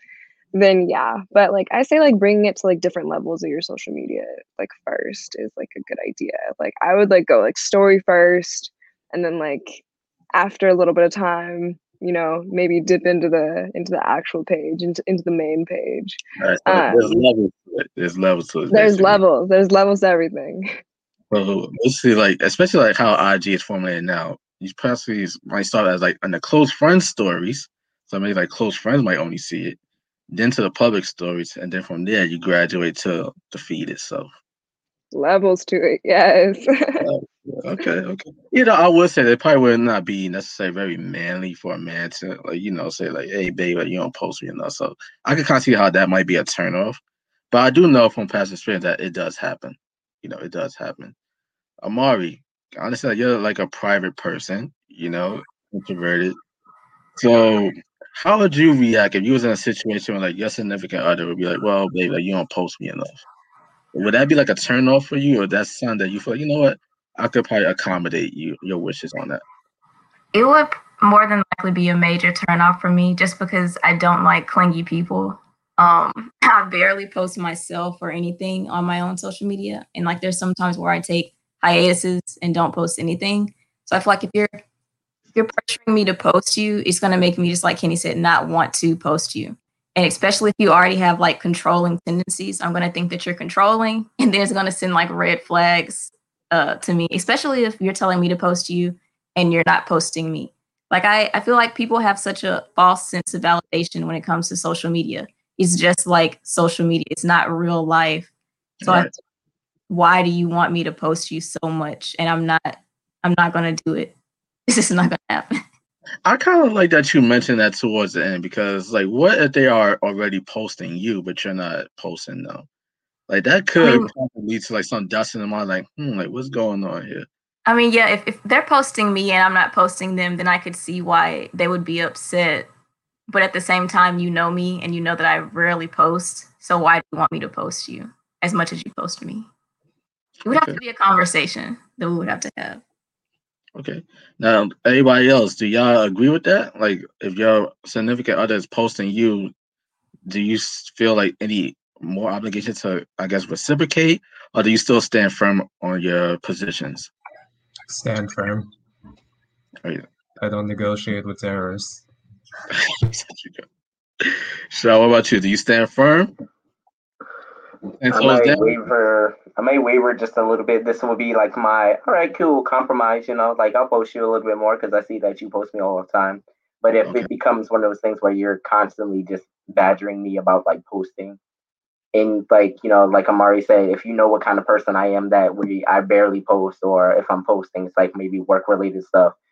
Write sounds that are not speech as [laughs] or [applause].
then yeah but like i say like bringing it to like different levels of your social media like first is like a good idea like i would like go like story first and then like after a little bit of time you know maybe dip into the into the actual page into, into the main page. Right, so um, there's levels to it. There's levels to it. there's basically. levels there's levels to everything. [laughs] So let's like especially like how ig is formulated now these possibly might start as like on the close friends stories. So maybe like close friends might only see it. Then to the public stories, and then from there you graduate to the feed itself. Levels to it, yes. [laughs] okay, okay. You know, I would say that probably would not be necessarily very manly for a man to like, you know, say like, "Hey, baby, you don't post me enough." So I can kind of see how that might be a turnoff. But I do know from past experience that it does happen. You know, it does happen. Amari, honestly, you're like a private person. You know, introverted. So how would you react if you was in a situation where like your significant other would be like, "Well, baby, like, you don't post me enough"? Would that be like a turn off for you, or that's something that you feel you know what? I could probably accommodate you your wishes on that. It would more than likely be a major turnoff for me just because I don't like clingy people. Um, [laughs] I barely post myself or anything on my own social media. And like there's sometimes where I take hiatuses and don't post anything. So I feel like if you're if you're pressuring me to post you, it's gonna make me just like Kenny said, not want to post you. And especially if you already have like controlling tendencies, I'm gonna think that you're controlling, [laughs] and then it's gonna send like red flags uh, to me, especially if you're telling me to post you and you're not posting me. Like I, I feel like people have such a false sense of validation when it comes to social media. It's just like social media. It's not real life. So right. I, why do you want me to post you so much? And I'm not I'm not gonna do it. [laughs] This is not gonna happen. I kind of like that you mentioned that towards the end because, like, what if they are already posting you, but you're not posting them? Like that could I mean, lead to like some dust in the mind, like, hmm, like what's going on here? I mean, yeah, if, if they're posting me and I'm not posting them, then I could see why they would be upset. But at the same time, you know me and you know that I rarely post. So why do you want me to post you as much as you post me? It would okay. have to be a conversation that we would have to have. Okay. Now, anybody else, do y'all agree with that? Like, if your significant other is posting you, do you feel like any more obligation to, I guess, reciprocate, or do you still stand firm on your positions? Stand firm. Right. I don't negotiate with terrorists. [laughs] so, what about you? Do you stand firm? And so I may waver. I may waver just a little bit. This will be like my all right, cool compromise. You know, like I'll post you a little bit more because I see that you post me all the time. But if okay. it becomes one of those things where you're constantly just badgering me about like posting, and like you know like amari said if you know what kind of person i am that we i barely post or if i'm posting it's like maybe work related stuff